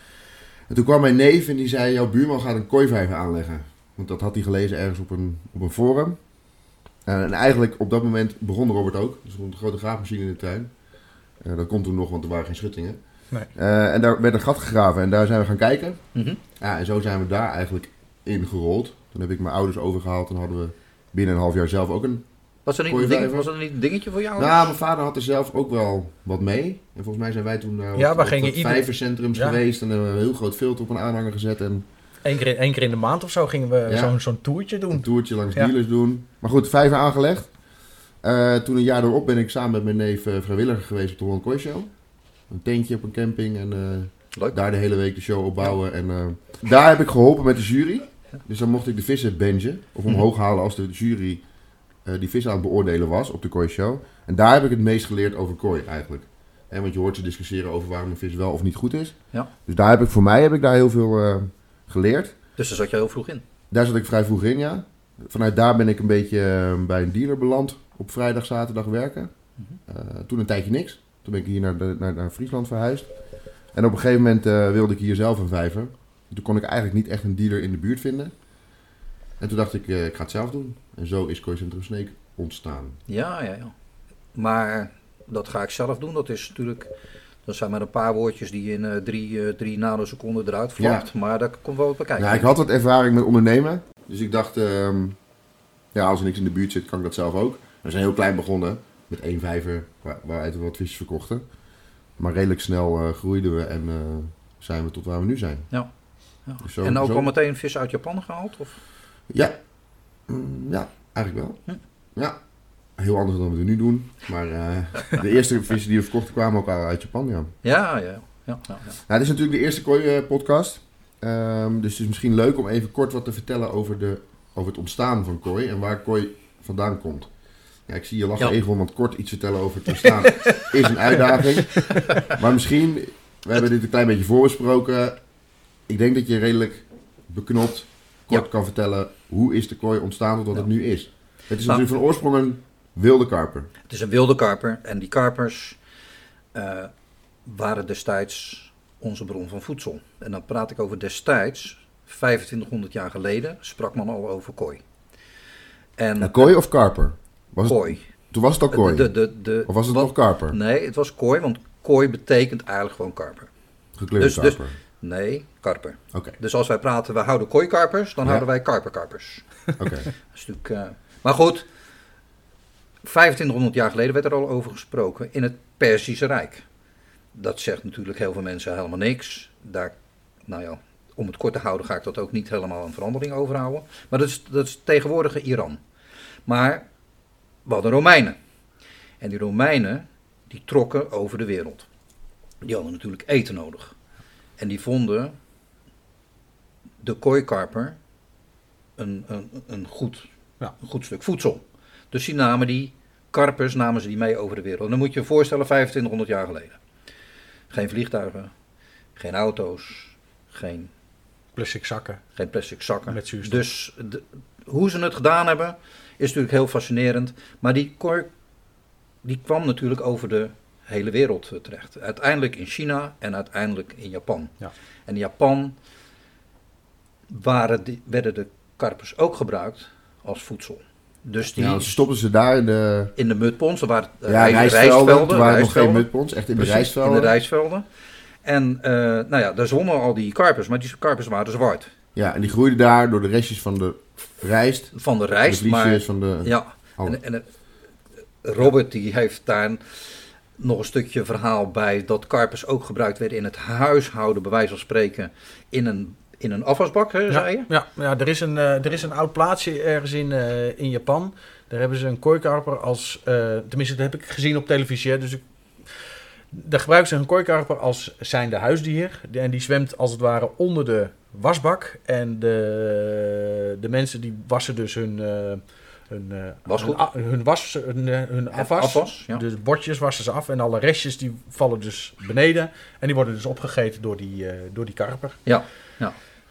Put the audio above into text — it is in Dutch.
En toen kwam mijn neef en die zei, jouw buurman gaat een kooivijver aanleggen. Want dat had hij gelezen ergens op een, op een forum. En, en eigenlijk op dat moment begon Robert ook. Dus er stond een grote graafmachine in de tuin. Eh, dat kon toen nog, want er waren geen schuttingen. Nee. Eh, en daar werd een gat gegraven en daar zijn we gaan kijken. Mhm. Ja, en zo zijn we daar eigenlijk in gerold. Toen heb ik mijn ouders overgehaald en hadden we binnen een half jaar zelf ook een Was er niet een ding, was er niet een dingetje voor jou? Nou, mijn vader had er zelf ook wel wat mee. En volgens mij zijn wij toen naar Ja, op gingen wat ieder- vijvercentrums Ja. geweest. En hebben we een heel groot filter op een aanhanger gezet. En Eén keer, in- één keer in de maand of zo gingen we Ja. zo'n zo'n toertje doen. een toertje langs Ja. dealers doen. Maar goed, vijver aangelegd. Eh, toen een jaar erop ben ik samen met mijn neef eh, vrijwilliger geweest op de Holland Kooi Show. Een tentje op een camping en eh, Leuk. daar de hele week de show opbouwen. En eh, daar heb ik geholpen met de jury. Dus dan mocht ik de vissen benchen of Mhm. omhoog halen als de jury eh, die vissen aan het beoordelen was op de Kooi Show. En daar heb ik het meest geleerd over kooi eigenlijk. Hè, want je hoort ze discussiëren over waarom een vis wel of niet goed is. Ja. Dus daar heb ik voor mij heb ik daar heel veel eh, geleerd. Dus daar zat je heel vroeg in. Daar zat ik vrij vroeg in, ja. Vanuit daar ben ik een beetje eh, bij een dealer beland op vrijdag, zaterdag werken. Mhm. Toen een tijdje niks. Toen ben ik hier naar, de, naar, naar Friesland verhuisd. En op een gegeven moment wilde ik hier zelf een vijver. Toen kon ik eigenlijk niet echt een dealer in de buurt vinden. En toen dacht ik, eh, ik ga het zelf doen. En zo is Kooicentrum Sneek ontstaan. Ja, ja, ja. Maar dat ga ik zelf doen. Dat is natuurlijk... Dat zijn maar een paar woordjes die in eh, drie, eh, drie nanoseconden eruit flapt. Maar daar komt wel wat bekijken. Ja, ik had wat ervaring met ondernemen. Dus ik dacht, ehm, ja, als er niks in de buurt zit, kan ik dat zelf ook. We zijn heel klein begonnen. Met één vijver waar, waaruit we wat visjes verkochten. Maar redelijk snel groeiden we en zijn we tot waar we nu zijn. Ja. Ja. Zo- en ook zo- al meteen vis uit Japan gehaald? Of? Ja, Mm, ja eigenlijk wel. Hm. Ja, heel anders dan we het nu doen. Maar eh, de eerste vissen die we verkochten kwamen ook uit Japan, ja. Ja, ja, ja. ja, ja. Nou, dit is natuurlijk de eerste kooi-podcast. Ehm, dus het is misschien leuk om even kort wat te vertellen over, de, over het ontstaan van kooi en waar kooi vandaan komt. Ja, ik zie je lachen Ja. even, want kort iets vertellen over het ontstaan is een uitdaging. Maar misschien, we hebben dit een klein beetje voorbesproken. Ik denk dat je redelijk beknopt kort Ja. kan vertellen hoe is de kooi ontstaan tot wat Ja. het nu is. Het is Nou. natuurlijk van oorsprong een wilde karper. Het is een wilde karper. En die karpers eh, waren destijds onze bron van voedsel. En dan praat ik over destijds, 2500 jaar geleden, sprak men al over kooi. En Nou, kooi of karper? Was het, kooi. toen was het al kooi? De, de, de, of was het wat- nog karper? Nee, het was kooi, want kooi betekent eigenlijk gewoon karper. Gekleurde Dus- dus- karper. Nee, karper. Dus als wij praten, we houden kooikarpers, dan Ja. houden wij karperkarpers. oké. Is natuurlijk, eh, Maar goed, 2500 jaar geleden werd er al over gesproken in het Perzische Rijk. Dat zegt natuurlijk heel veel mensen helemaal niks. Daar, nou ja, om het kort te houden ga ik dat ook niet helemaal een verandering overhouden. Maar dat is, dat is tegenwoordige Iran. Maar we hadden Romeinen. En die Romeinen, die trokken over de wereld. Die hadden natuurlijk eten nodig. En die vonden de kooikarper een, een, een, goed, Ja. een goed stuk voedsel. Dus die namen die karpers namen ze die mee over de wereld. En dan moet je je voorstellen, 2500 jaar geleden. Geen vliegtuigen, geen auto's, geen, Plastic zakken geen plastic zakken. met zuurstof. Dus de- hoe ze het gedaan hebben, is natuurlijk heel fascinerend. Maar die kork, die kwam natuurlijk over de hele wereld eh, terecht. Uiteindelijk in China en uiteindelijk in Japan. Ja. En in Japan waren die, werden de karpers ook gebruikt als voedsel. Dus die Ja, want ze daar in de in de mudponds, er waren eh, ja, rij- rijstvelden. Toen waren nog geen mudponds, echt in de rijstvelden. In de rijstvelden. En eh, nou ja, daar zwommen al die karpers, maar die karpers waren zwart. Ja, en die groeiden daar door de restjes van de rijst. Van de de rijst, maar vliesjes van de... Ja, Oh. en, en Robert die heeft daar nog een stukje verhaal bij dat karpers ook gebruikt werden in het huishouden, bij wijze van spreken, in een, in een afwasbak, hè, zei je? Ja, ja er, is een, eh, er is een oud plaatsje ergens in, eh, in Japan. Daar hebben ze een kooikarper als... eh, tenminste, dat heb ik gezien op televisie. Dus ik, daar gebruiken ze een kooikarper als zijnde huisdier. En die zwemt als het ware onder de wasbak. En de, de mensen die wassen dus hun... hun, eh, Wasgoed? hun, a- hun was, hun, eh, hun afwas. afwas, ja. De bordjes wassen ze af en alle restjes die vallen dus beneden. En die worden dus opgegeten door die, eh, door die karper. Ja,